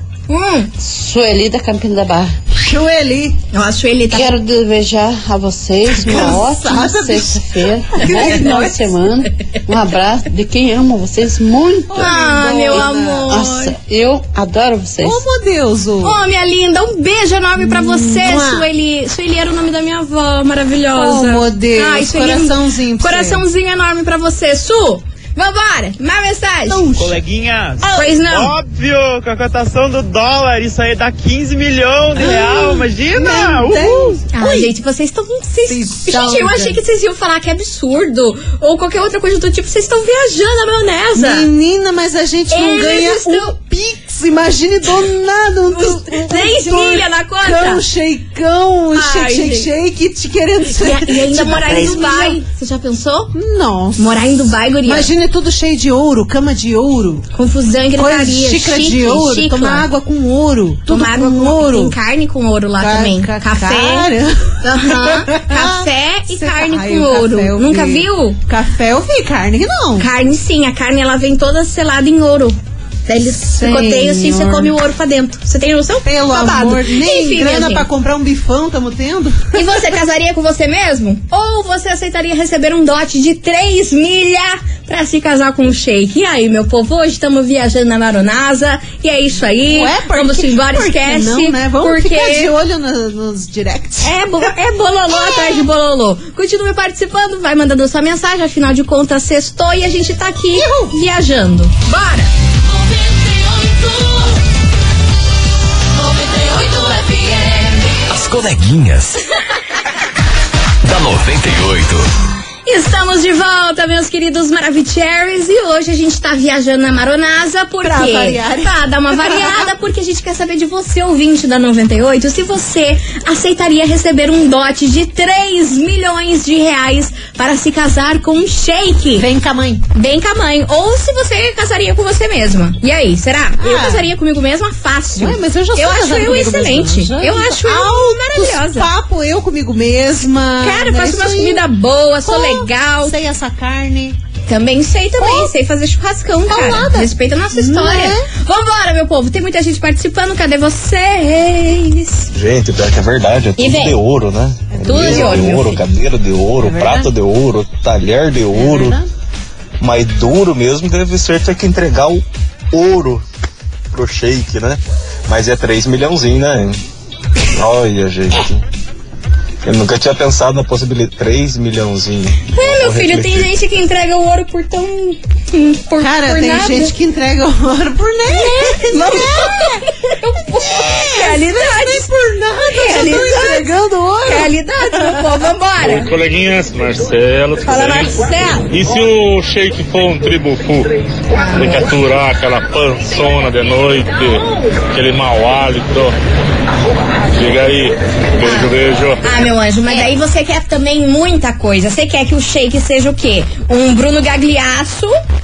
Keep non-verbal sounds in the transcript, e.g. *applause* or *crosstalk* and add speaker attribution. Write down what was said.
Speaker 1: hum.
Speaker 2: Sueli da Campina da Barra.
Speaker 3: *laughs* Joeli.
Speaker 1: Nossa, ele tá...
Speaker 2: Quero desejar a vocês uma
Speaker 3: Cansada,
Speaker 2: ótima
Speaker 3: bicho.
Speaker 2: sexta-feira, um bom final de semana. Um abraço de quem ama vocês muito.
Speaker 1: Ah, meu amor.
Speaker 2: Nossa, eu adoro vocês.
Speaker 3: Como Deus, ô.
Speaker 1: Ô, minha linda, um beijo enorme pra você,
Speaker 3: Mua.
Speaker 1: Sueli. Sueli era o nome da minha avó, maravilhosa.
Speaker 3: Oh, meu Deus,
Speaker 1: Sueli,
Speaker 3: coraçãozinho pra
Speaker 1: Coraçãozinho enorme pra você, Su. Vambora, mais mensagem.
Speaker 4: Coleguinhas,
Speaker 1: Pois não.
Speaker 4: óbvio, com a cotação do dólar, isso aí dá 15 milhões de real, imagina! Uh!
Speaker 3: Meu Deus.
Speaker 1: Ah, gente, vocês estão. Vocês...
Speaker 3: Se
Speaker 1: Gente, eu
Speaker 3: salga.
Speaker 1: achei que vocês iam falar que é absurdo ou qualquer outra coisa do tipo. Vocês estão viajando a maionesa.
Speaker 3: Menina, mas a gente não
Speaker 1: Eles
Speaker 3: ganha
Speaker 1: estão-
Speaker 3: um pix. Imagine do nada um,
Speaker 1: Os três milha na conta.
Speaker 3: Um sheikão, um
Speaker 1: Ai,
Speaker 3: shake, shake, shake, te querendo
Speaker 1: E, a- e ainda
Speaker 3: Tipo,
Speaker 1: morar em
Speaker 3: três
Speaker 1: Dubai.
Speaker 3: milhões.
Speaker 1: Você já pensou?
Speaker 3: Nossa.
Speaker 1: Morar em Dubai, guria.
Speaker 3: Imagine tudo cheio de ouro, cama de ouro,
Speaker 1: Confusão e
Speaker 3: coisa,
Speaker 1: gritaria.
Speaker 3: xícara
Speaker 1: chique,
Speaker 3: de ouro,
Speaker 1: chicla.
Speaker 3: tomar água com ouro, tudo
Speaker 1: Tomar água
Speaker 3: com ouro.
Speaker 1: Tem carne com ouro lá
Speaker 3: Ca-
Speaker 1: também.
Speaker 3: ca-
Speaker 1: Café.
Speaker 3: cara. *laughs*
Speaker 1: Aham. Café e
Speaker 3: Cê-
Speaker 1: carne
Speaker 3: Ai,
Speaker 1: com
Speaker 3: o
Speaker 1: ouro.
Speaker 3: café eu vi.
Speaker 1: Nunca viu?
Speaker 3: Café eu vi, carne que não.
Speaker 1: Carne sim, a carne ela vem toda selada em ouro. Daí eles
Speaker 3: Senhor.
Speaker 1: picoteiam assim, você come o ouro pra dentro. Você tem noção?
Speaker 3: Pelo
Speaker 1: Babado.
Speaker 3: amor, nem
Speaker 1: Enfim, minha
Speaker 3: grana
Speaker 1: gente.
Speaker 3: pra comprar um bifão estamos tendo.
Speaker 1: E você casaria com você mesmo? Ou você aceitaria receber um dote de 3 milha pra se casar com um shake? E aí, meu povo, hoje estamos viajando na Maronasa. E é isso aí.
Speaker 3: Ué, por
Speaker 1: Vamos
Speaker 3: que-
Speaker 1: embora,
Speaker 3: por que
Speaker 1: esquece.
Speaker 3: Não, né? Vamos
Speaker 1: porque
Speaker 3: ficar de olho no- nos directs.
Speaker 1: É, bo é bololô atrás de bololô. Continue participando, vai mandando sua mensagem, afinal de contas, sextou e a gente tá aqui viajando. Bora!
Speaker 5: 98 FM.
Speaker 6: As coleguinhas. da 98.
Speaker 1: Estamos de volta, meus queridos Maravicheries, e hoje a gente tá viajando na Maronasa, porque...
Speaker 3: Pra variar.
Speaker 1: Pra dar uma variada, porque a gente quer saber de você, ouvinte da 98, se você aceitaria receber um dote de 3 milhões de reais para se casar com um shake.
Speaker 3: Vem cá, mãe.
Speaker 1: Bem com a mãe. Ou se você casaria com você mesma. E aí, será? Eu
Speaker 3: Ah.
Speaker 1: casaria comigo mesma fácil.
Speaker 3: Ué, mas eu já sou
Speaker 1: acho
Speaker 3: casada
Speaker 1: eu
Speaker 3: comigo
Speaker 1: excelente.
Speaker 3: mesma, já.
Speaker 1: Eu acho eu
Speaker 3: Alto
Speaker 1: maravilhosa.
Speaker 3: papo eu comigo mesma.
Speaker 1: Cara, eu
Speaker 3: né?
Speaker 1: faço
Speaker 3: Isso
Speaker 1: umas
Speaker 3: aí.
Speaker 1: comidas boas, sou
Speaker 3: Pô,
Speaker 1: legal.
Speaker 3: Sei essa carne.
Speaker 1: Também sei também, sei fazer churrascão, cara.
Speaker 3: Paulada.
Speaker 1: Respeita a nossa história.
Speaker 3: Né?
Speaker 1: Vambora, meu povo. Tem muita gente participando. Cadê vocês?
Speaker 7: Gente, pior que é verdade, é
Speaker 1: E
Speaker 7: tudo
Speaker 1: vem.
Speaker 7: de ouro, né? É
Speaker 1: tudo de ouro, meu filho.
Speaker 7: cadeira de ouro,
Speaker 3: É verdade.
Speaker 7: prato de ouro, talher de ouro.
Speaker 3: verdade.
Speaker 7: Mas duro mesmo deve ser ter é que entregar o ouro pro shake, né? Mas é 3 milhãozinho, né? Olha, gente. Eu nunca tinha pensado na possibilidade. 3 milhãozinho.
Speaker 1: É, meu
Speaker 7: Vou
Speaker 1: filho, tem
Speaker 7: refletir.
Speaker 1: gente que entrega o ouro por tão. hum, Por,
Speaker 3: Cara,
Speaker 1: por
Speaker 3: tem
Speaker 1: nada. É,
Speaker 3: gente
Speaker 1: *laughs*
Speaker 3: que entrega o ouro por nada. Não
Speaker 1: Realidade.
Speaker 3: por nada. Eu tô
Speaker 1: Realidade.
Speaker 3: entregando ouro.
Speaker 1: Realidade, meu povo. Vambora.
Speaker 8: Coleguinhas, Marcelo, tudo
Speaker 1: Fala,
Speaker 8: bem?
Speaker 1: Marcelo.
Speaker 8: E se o shake for um tribufu? Tem que aturar aquela pançona de noite, aquele mau hálito. Diga aí. Beijo, beijo.
Speaker 1: Ah, meu anjo,
Speaker 3: É.
Speaker 1: mas aí você quer também muita coisa. Você quer que o shake seja o quê? Um Bruno Gagliasso